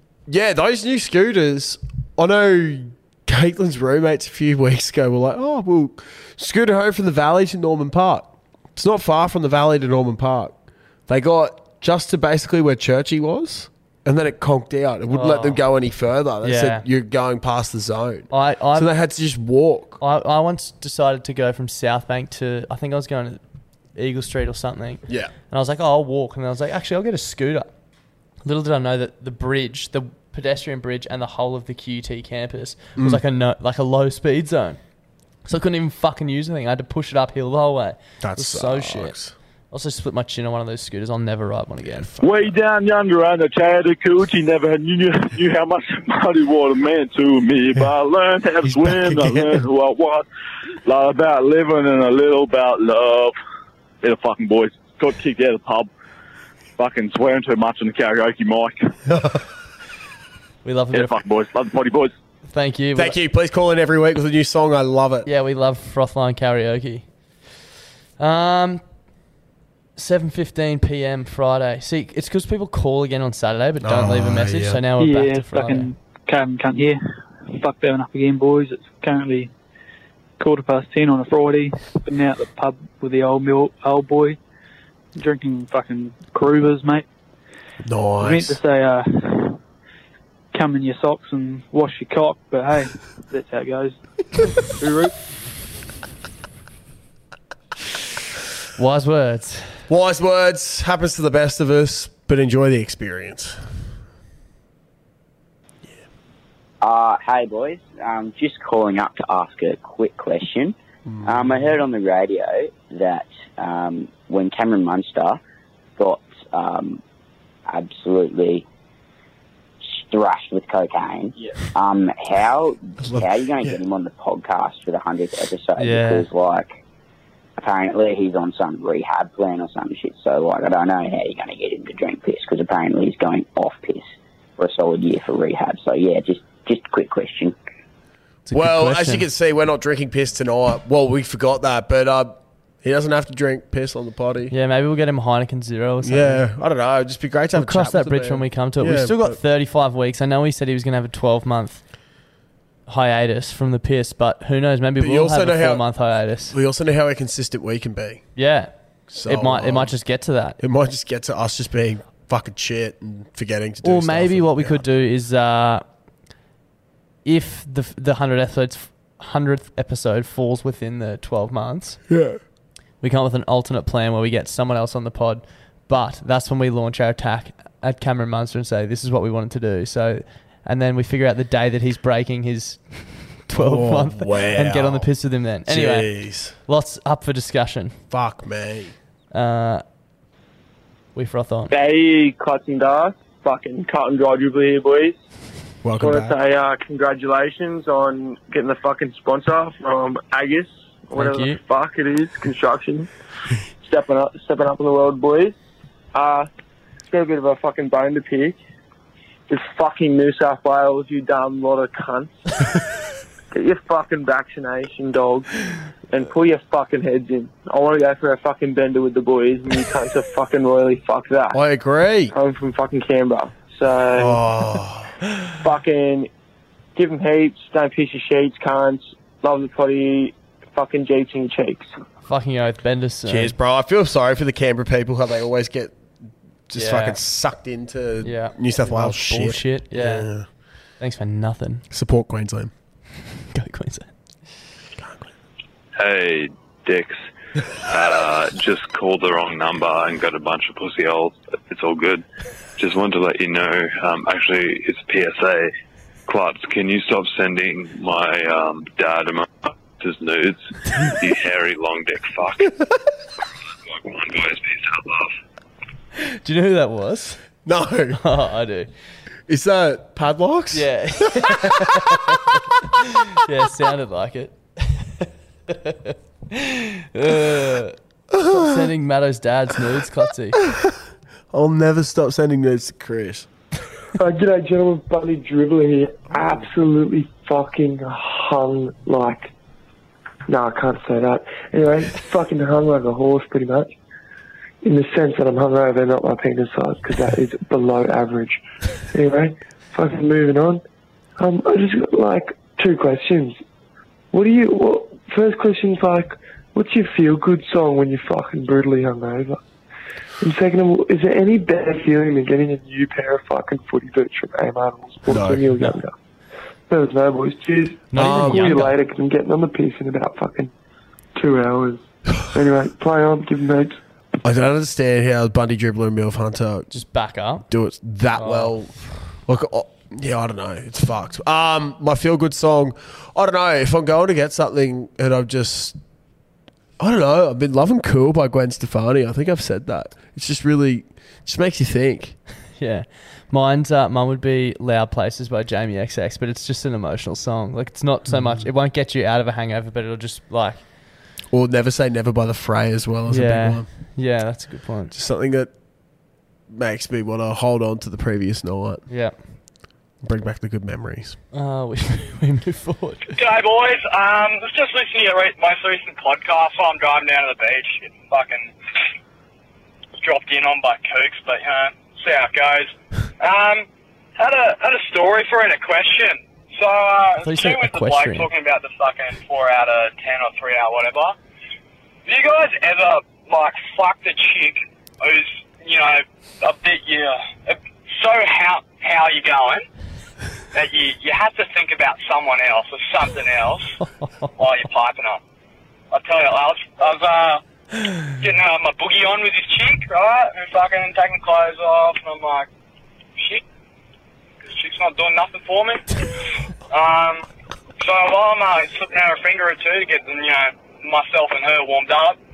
yeah, those new scooters. I know Caitlin's roommates a few weeks ago were like, "Oh, we'll scooter home from the valley to Norman Park. It's not far from the valley to Norman Park." They got just to basically where Churchy was, and then it conked out. It wouldn't let them Oh. go any further. They Yeah. said you're going past the zone. I, I so they had to just walk. I, I once decided to go from South Bank to I think I was going to Eagle Street or something. Yeah. And I was like, oh, I'll walk, and I was like, actually, I'll get a scooter. Little did I know that the bridge, the pedestrian bridge, and the whole of the QT campus was Mm. like a no, like a low speed zone, so I couldn't even fucking use anything. I had to push it uphill the whole way. That It was so shit. I Also split my chin on one of those scooters. I'll never ride one again. Way down yonder on the Chattacoochee, never had, knew, knew how much money water meant to me. But I learned how to swim, I learned who I was. A lot about living and a little about love. Little fucking boys. Got kicked out of the pub. Fucking swearing too much on the karaoke mic. we love a yeah, fucking boys. Love the potty boys. Thank you. Thank you. Please call in every week with a new song. I love it. Yeah, we love Frothline Karaoke. Um, seven fifteen p.m. Friday. See, it's because people call again on Saturday, but don't Oh, leave a message. So now we're yeah, back to Friday. fucking Karen can't hear. Fuck down up again, boys. It's currently quarter past ten on a Friday. Been out at the pub with the old mil- old boy, drinking fucking Kruvers, mate. I meant to Nice. say, uh, come in your socks and wash your cock, but hey, that's how it goes. Hooroo. Wise words. Wise words happens to the best of us, but enjoy the experience. Uh, hey boys, um, just calling up to ask a quick question. Um, I heard on the radio that um, when Cameron Munster got um, absolutely thrashed with cocaine, um, how how are you going to get him on the podcast for the hundredth episode? Yeah. Because like apparently he's on some rehab plan or some shit. So like I don't know how you're going to get him to drink piss because apparently he's going off piss for a solid year for rehab. So yeah, just just a quick question. Well, as you can see, we're not drinking piss tonight. Well, we forgot that, but uh, he doesn't have to drink piss on the potty. Yeah, maybe we'll get him a Heineken Zero or something. Yeah, I don't know. It'd just be great to have We'll a cross chat that with bridge him. when we come to it. We've Yeah, still got but- 35 weeks. I know he said he was going to have a 12 month hiatus from the piss, but who knows? Maybe But you we'll also have know a how- four month hiatus. We also know how inconsistent we can be. Yeah. So, it might it um, might just get to that. It might just get to us just being fucking shit and forgetting to do. Or stuff maybe and- what we could do is uh, if the the hundred episodes hundredth episode falls within the twelve months, Yeah. we come up with an alternate plan where we get someone else on the pod, but that's when we launch our attack at Cameron Munster and say this is what we wanted to do. So, and then we figure out the day that he's breaking his. 12 Oh, month and get on the wow. piss with him then. Anyway, Jeez. lots up for discussion. Fuck me. Uh, we froth on. Hey, Cotton Dust, fucking Cotton Dry Jubilee here, boys. Welcome Want to say uh, congratulations on getting the fucking sponsor from Agus, or whatever you. the fuck it is, construction. stepping up, stepping up in the world, boys. Uh, it's got a bit of a fucking bone to pick. It's fucking New South Wales, you dumb lot of cunts. Get your fucking vaccination, dog, and pull your fucking heads in. I want to go for a fucking bender with the boys, and you cunts are fucking royally fuck that. I agree. I'm from fucking Canberra, so Oh. fucking give them heaps. Don't piss your sheets, cunts. Love the potty. Fucking jeeps in your cheeks. Fucking oath, Bendis. eh? Cheers, bro. I feel sorry for the Canberra people how they always get just Yeah. fucking sucked into Yeah. New South Well, Wales shit. bullshit, yeah. Thanks for nothing. Support Queensland. Go Queensland. Hey, Dix. Uh, just called the wrong number and got a bunch of pussy holes. but It's all good. Just wanted to let you know. Um, actually, it's PSA. Klutz, can you stop sending my um, dad and my his nudes? you hairy long dick fuck. like one voice piece out love. Do you know who that was? No. Oh, I do. Is that padlocks? Yeah. yeah, sounded like it. Uh, stop sending Matto's dad's nudes, Clutzy. I'll never stop sending those to Chris. Uh, g'day, gentlemen. Bunny Dribbler here. Absolutely fucking hung like. No, I can't say that. Anyway, fucking hung like a horse, pretty much. In the sense that I'm hungover, not my penis size, because that is below average. Anyway, fucking moving on. Um, I just got like two questions. What do you? What, first question's like, what's your feel good song when you're fucking brutally hungover? And second of all, is there any better feeling than getting a new pair of fucking footy boots from Amar or Sports No, when you were no. younger? No, there's no boys. Cheers. Not even I'll call you younger. later 'cause I'm getting on the piss in about fucking two hours. anyway, play on, give them notes. I don't understand how Bundy Dribbler and Milf Hunter just back up. Do it that Oh, well. Like, oh, yeah, I don't know. It's fucked. Um, my feel good song. I don't know if I'm going to get something and I'm just. I don't know. I've been loving "Cool" by Gwen Stefani. I think I've said that. It's just really, just makes you think. Yeah. Mine's uh, mine would be Loud Places by Jamie XX, but it's just an emotional song. Like it's not Mm. so much it won't get you out of a hangover, but it'll just like Or "Never Say Never" by the Fray as well as a big Yeah. one. Yeah, that's a good point. Just something that makes me want to hold on to the previous night. Yeah. Bring back the good memories. Uh we we move forward. G'day, boys. Um, I was just listening to your re- most recent podcast while I'm driving down to the beach. It fucking dropped in on by Kooks, but you know, see how it goes. Um, had a had a story for it, a question. So uh, I thought you two said with the bloke equestrian. talking about the fucking four out of ten or three out whatever. Do you guys ever like fuck the chick who's you know a bit yeah so how how you going that you you have to think about someone else or something else while you're piping up. I tell you, I was, I was Mm-hmm. uh, getting uh, my boogie on with this chick, right? And fucking taking clothes off, and I'm like, shit, this chick's not doing nothing for me. um, so while I'm uh, slipping out a finger or two to get, you know, myself and her warmed up,